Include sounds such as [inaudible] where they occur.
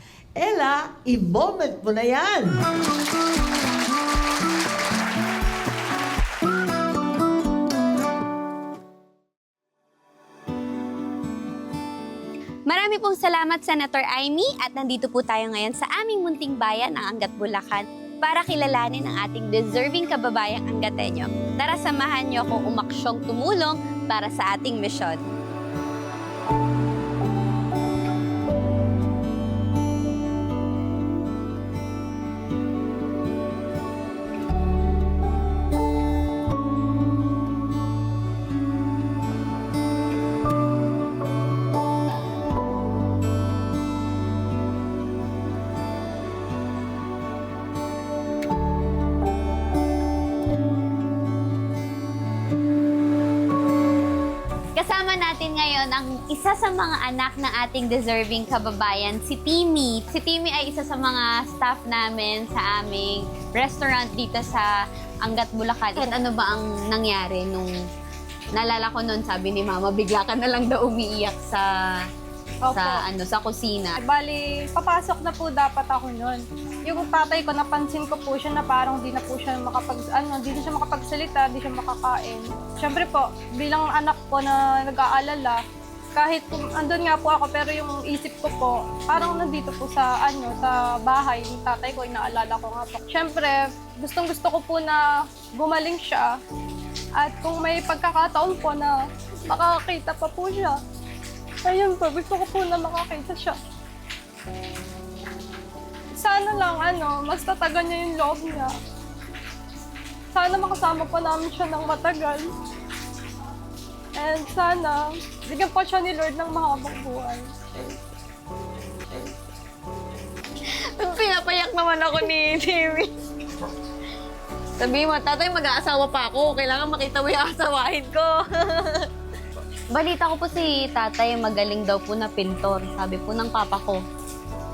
Ella, i-moment mo na yan! Marami pong salamat, Senator Amy, at nandito po tayo ngayon sa aming munting bayan, ang Angat Bulacan, para kilalanin ang ating deserving kababayang Angateño. Tara, samahan niyo akong umaksyong tumulong para sa ating misyon. Kasama natin ngayon ang isa sa mga anak ng ating deserving kababayan, si Timmy. Si Timmy ay isa sa mga staff namin sa aming restaurant dito sa Angat, Bulacan. At ano ba ang nangyari nung nalala ko noon, sabi ni Mama, bigla ka na lang daw umiiyak sa Opo. sa ano sa kusina. Bali, papasok na po dapat ako nun. Yung tatay ko, napansin ko po siya na parang di na po siya makapag, ano, di na siya makapagsalita, di siya makakain. Siyempre po, bilang anak ko na nag-aalala, kahit kung andun nga po ako, pero yung isip ko po, parang nandito po sa, ano, sa bahay ng tatay ko, inaalala ko nga po. Siyempre, gustong gusto ko po na gumaling siya. At kung may pagkakataon po na makakakita pa po siya, Ayun po, gusto ko po na makakita siya. Sana lang, ano, mas tatagan niya yung loob niya. Sana makasama pa namin siya ng matagal. And sana, bigyan pa siya ni Lord ng mahabang buhay. [laughs] Pinapayak naman ako ni Timmy. Sabi mo, tatay, mag-aasawa pa ako. Kailangan makita mo yung asawahin ko. [laughs] Balita ko po si tatay magaling daw po na pintor. Sabi po ng papa ko.